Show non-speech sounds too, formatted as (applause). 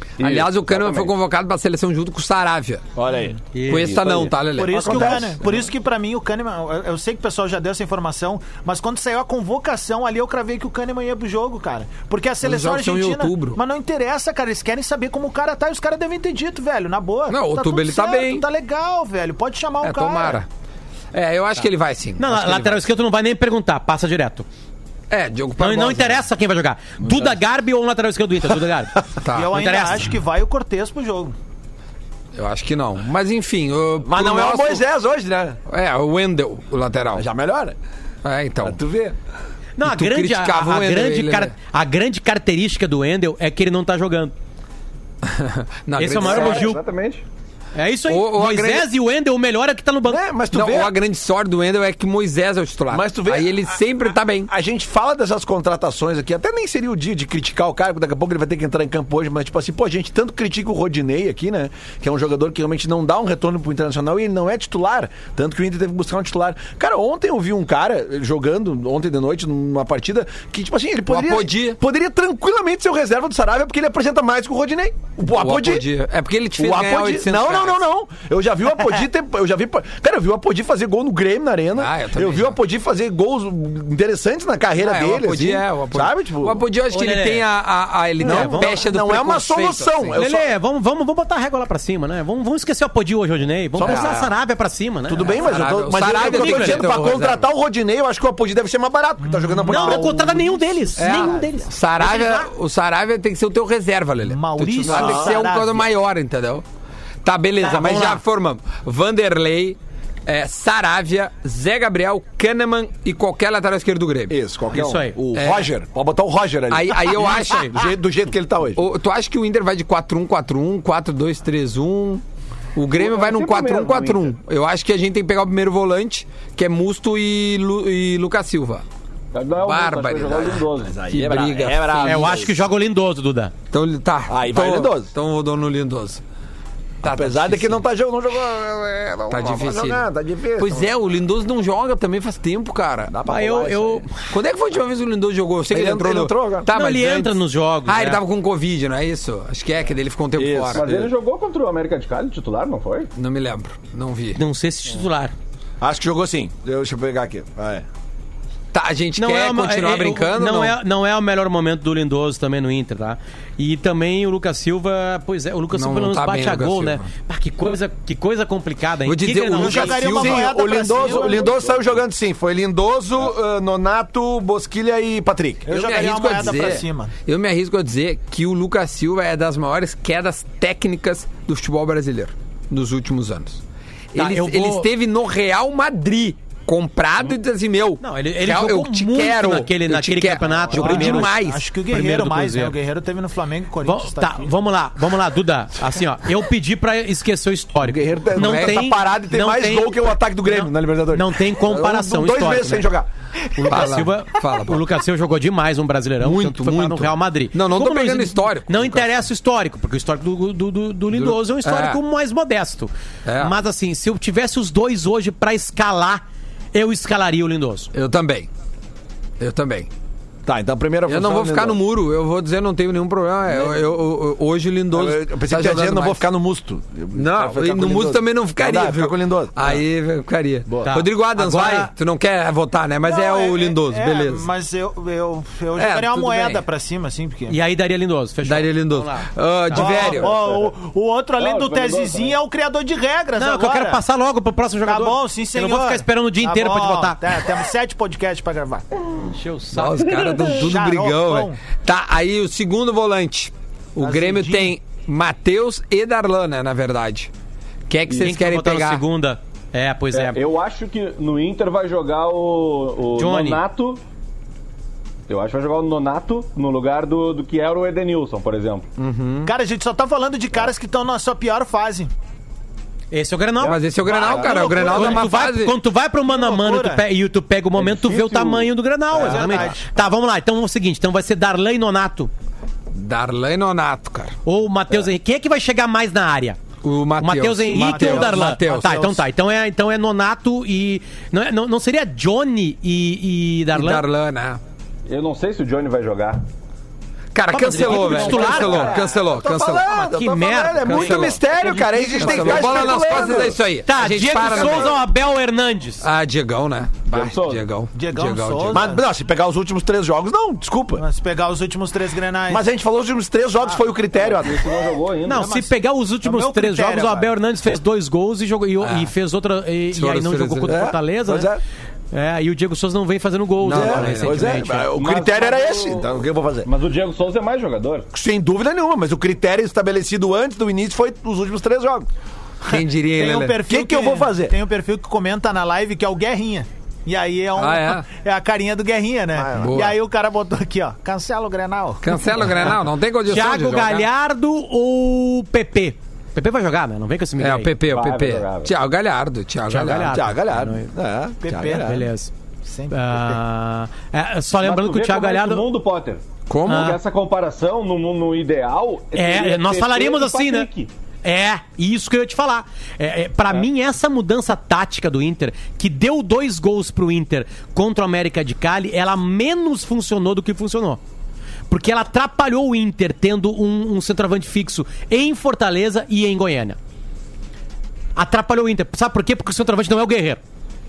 Aliás, o Kahneman foi exatamente. convocado pra seleção junto com o Saravia. Olha aí. Cuesta não, tá, Lelê? Por isso, que o Acontece. Kahneman, por isso que pra mim o Kahneman, eu, eu sei que o pessoal já deu essa informação, mas quando saiu a convocação ali eu cravei que o Kahneman ia pro jogo, cara. Porque a seleção jogos são em argentina, outubro. mas não interessa, cara, eles querem saber como o cara tá, e os caras devem ter dito, velho, na boa. Não, outubro tudo ele tá bem. Tá legal, velho. Pode chamar É, o cara. Tá. tomara. É, eu acho que ele vai sim. Não, Acho lá- que ele lateral vai. esquerdo tu não vai nem perguntar, passa direto. É, Diogo Não, Barbosa. não interessa quem vai jogar. Duda Garbi ou um lateral esquerdo do Inter? Duda Garbi. (laughs) Tá, E eu eu... ainda interessa. acho que vai o Cortez pro jogo. acho que não. Mas enfim. o- Mas pro não é o nosso- Moisés hoje, né? É, o Wendel, o lateral. Já melhora. É, então. Tu vê. Não, E a tu grande, a, criticava a o Wendel, grande ele, car- né? a grande característica do Endel é que ele não tá jogando. Na Esse é grande o maior sorte- elogio. Gil. Exatamente. É isso aí. O- o- a Moisés grande- Né, e o Endel, o melhor é que tá no banco. É, mas tu Não, vê. ou a grande sorte do Wendel é que Moisés é o titular. Mas tu vê- Aí ele sempre tá bem. A gente fala dessas contratações aqui, até nem seria o dia de criticar o cara, porque daqui a pouco ele vai ter que entrar em campo hoje, mas tipo assim, pô, a gente tanto critica o Rodinei aqui, né? Que é um jogador que realmente não dá um retorno pro Internacional e ele não é titular, tanto que o Inter teve que buscar um titular. Cara, ontem eu vi um cara ele jogando, ontem de noite, numa partida, que tipo assim, ele poderia, Apodi. poderia tranquilamente ser o reserva do Saravia, porque ele apresenta mais que o Rodinei. O, o Apodi. Apodi. É porque ele te fez O ganhar Apodi. 800 Não, não, não, não. Eu já vi o Apodi (laughs) ter. Eu já vi. Cara, eu vi o Apodi fazer gol no Grêmio na arena. Ah, eu também vi o já. Apodi fazer gols interessantes na carreira Ah, dele. o Apodi assim. é, o Apodi. Sabe? Tipo, o Apodi, é eu acho Ô, que ele Lelê. tem a, a, a- ele tem a Não, pecha do não é uma preconceito, assim. solução, eu Lelê, vamos, vamos, vamos botar a régua lá pra cima, né? Vamos, vamos esquecer o Apodi hoje, Rodinei. Vamos Só botar pra- a Sarabia pra cima, né? tudo bem, mas eu Sarabia. tô. Mas Sarabia é eu, eu tem tô que dizendo, ter pra o Rosário. contratar o Rodinei, eu acho que o Apodi deve ser mais barato, porque tá jogando a Não, não Preto. contrata nenhum deles. É, Nenhum deles. Saravia, o Saravia tem que ser o teu reserva, Lelê. Maurício Tu te- tem que ser um Saravia. coisa maior, entendeu? Tá, beleza, Tá, mas vamos já lá. formamos. Vanderlei, é, Saravia, Zé Gabriel, Kahneman e qualquer lateral esquerdo do Grêmio. Isso, qualquer Isso um. aí. O É. Roger. Pode botar o Roger ali. Aí, (laughs) aí eu acho. do, jeito, do jeito que ele tá hoje. o- tu acha que o Inter vai de 4-1-4-1, 4-2-3-1? O Grêmio vai num sempre o 4-1-4-1. Eu acho que a gente tem que pegar o primeiro volante, que é Musto e, Lu- e Lucas Silva. Não é o Barbaridade. Barbaridade. Que briga. feia. É, eu acho que joga o Lindoso, Duda. Então, tá. Aí vai Então- Lindoso. Então vou dar no Lindoso. Tá, tá Apesar de que difícil. não tá jogando, não jogou. é, Não, Tá não difícil. jogando, tá difícil. Pois é, o Lindoso não joga também faz tempo, cara. Dá pra Ah, eu, rolar isso eu... aí. Quando é que foi a última vez que o Lindoso jogou? Eu sei que ele, Ele entrou entra- no... ele entrou agora. Tá, Não, mas ele antes- entra nos jogos. Ah, né? ele tava com Covid, não é isso? Acho que é, que daí ele ficou um tempo Isso. fora. Mas ele jogou contra o América de Cali, titular, não foi? Não me lembro, não vi. Não sei se é titular. Acho que jogou sim. Deixa eu pegar aqui. Ah, é. Tá, a gente Não quer é uma- continuar é- é- brincando? não, É, não é o melhor momento do Lindoso também no Inter, tá? E também o Lucas Silva, pois é, o Lucas Não, Silva pelo não menos tá bate bem, a Lucas gol, Silva. né? Pá, que coisa, que coisa complicada, hein? Vou dizer, que o Grenal- Lucas jogaria uma Silva- boiada O pra Lindoso, cima. o Lindoso saiu jogando sim. Foi Lindoso, ah, Nonato, Bosquilha e Patrick. Eu me jogaria uma arrisco a moeda pra dizer- cima. Eu me arrisco a dizer que o Lucas Silva é das maiores quedas técnicas do futebol brasileiro nos últimos anos. Tá, ele, eu vou- ele esteve no Real Madrid. Comprado e disse assim, meu. Não, ele- ele Real, jogou eu te muito quero. naquele- eu te naquele quero. campeonato, Jogou primeiro. demais. Ah, Acho que o Primeiro Guerreiro do mais, né? Cruzeiro. O Guerreiro teve no Flamengo e Vam- Corinthians. tá, aqui. vamos lá, vamos lá, Duda. Assim, ó, eu pedi pra esquecer o histórico. O Guerreiro tá- o não Guerreiro tem tá parado e tem não mais gol que o ataque do Grêmio não- na Libertadores. Então, Não tem comparação Dois histórica, meses sem né? jogar. O Lucas Fala. Silva, Fala, o Paulo. Lucas Silva jogou demais um brasileirão, Muito, tanto foi parar no muito. Real Madrid. Não, não tô Como pegando histórico, Não Lucas. interessa o histórico, porque o histórico do, do, do- do Lindoso é um histórico É. mais modesto. É. Mas assim, se eu tivesse os dois hoje pra escalar, eu escalaria o Lindoso. Eu também. Eu também. Tá, então a primeira Eu não vou ficar no musto. muro, eu vou dizer não tenho nenhum problema. Eu, eu- eu- hoje o Lindoso. Eu pensei que tá que jogando eu não mais. vou ficar no musto. Eu- pra Não, ficar e com o no Tá, Lindoso. Musto também não ficaria. Não dá, viu? fica com o Lindoso. Aí ficaria. Tá. Rodrigo Adams, Agora- vai. Tu não quer votar, né? Mas é, Não, o Lindoso, é, beleza. Mas eu, eu, eu É, jogaria uma tudo moeda bem. pra cima, assim, porque. E aí daria Lindoso, fechou? Daria Lindoso. Ah, Ó, Diverio. ó, o, o outro, além Não, do o jogador também. Tesezinho, é o criador de regras. Não, é que eu agora. quero passar logo pro próximo Tá jogador. bom, sim, senhor. Eu não vou ficar esperando o dia Tá inteiro pra te bom. votar. Tá, temos sete podcasts pra gravar. Encheu o saco. Ah, os caras estão tudo Xaropão. brigão, velho. Tá, aí o segundo volante. O Azedinho. Grêmio tem Matheus e Darlan, né, na verdade. Quem é que Quem vocês que vai querem botar na pegar? segunda. É, pois é. Eu acho que no Inter vai jogar o, o Johnny. Nonato. Eu acho que vai jogar o Nonato no lugar do, do que era o Edenilson, por exemplo. Hum. Cara, a gente só tá falando de caras que estão na sua pior fase. Esse é o Grenal. Mas esse é o Granal, cara. O Granal da Quando má tu, vai, fase. quando tu vai pro mano a mano loucura. tu pe- e tu pega o momento, tu vê o difícil. tamanho do Grenal, exatamente. verdade. Tá, vamos lá. Então é o seguinte, então vai ser Darlan e Nonato. Darlan e Nonato, cara. Ou o Matheus Henrique. Quem é que vai chegar mais na área? O O Matheus Matheus Henrique Matheus, ou o Darlan? Matheus. Tá, então tá. Então é, então é Nonato e. Não, é- não, não seria Johnny e, e E Darlan? Darlan, né? Eu não sei se o Johnny vai jogar. Cara, mas ele cancelou, é velho. titular, Cancelou, cara. cancelou, Tô cancelou. falando, Ah, que eu tô merda, falando, É muito cancelou. mistério, cara. Aí a gente tem que Cancelou. ficar Bola nas especulando. costas é isso aí. Tá, A gente Diego para na Souza bola. ou Abel Hernandes? Ah, Diegão, né? Bah, Diego Souza. Diegão. Diegão Souza. Mas, não, se pegar os últimos três jogos, não, desculpa. Mas Se pegar os últimos três grenais. Mas a gente falou os últimos três jogos, foi o critério. ó. Esse não jogou ainda. né, Não, se pegar os últimos é o meu três critério jogos, o Abel agora. Hernandes fez dois gols e, jogou, e, e fez outra. E, e aí não Senhoras e jogou senhores, contra o é. Fortaleza. Pois né? É, e o Diego Souza não vem fazendo gols. Não, né, não, não, É, pois é, recentemente, né? o Mas- critério era mas esse. o- Então, o que eu vou fazer? Mas o Diego Souza é mais jogador. Sem dúvida nenhuma, mas o critério estabelecido antes do início foi os últimos três jogos. Quem diria, hein, Tem um Lelê? perfil Que que eu vou fazer? Tem um perfil que comenta na live que é o Guerrinha. E aí é, um, Ah, (laughs) é a carinha do Guerrinha, né? Boa. e aí o cara botou aqui, ó. Cancela o Grenal. Cancela o Grenal, não tem condição de Thiago jogar. Galhardo ou PP? PP vai jogar, né? Não vem com esse É, Miguel. o PP, o Vai, PP. vai jogar, vai. Thiago Galhardo, Thiago Thiago Galhardo. Tiago Galhardo. não é? É, Tiago PP, Galhardo. Beleza. Sempre. Ah, é, só Mas lembrando tu que o vê Thiago como é que Galhardo. O mundo Potter. Como? Porque essa comparação no, no- no ideal. Ah. É, seria nós PP falaríamos e assim, né? Patrick. É, isso que eu ia te falar. É, é, para mim, essa mudança tática do Inter, que deu dois gols pro Inter contra o América de Cali, ela menos funcionou do que funcionou. Porque ela atrapalhou o Inter tendo um, um centroavante fixo em Fortaleza e em Goiânia. atrapalhou o Inter. Sabe por quê? Porque o centroavante não é o Guerreiro.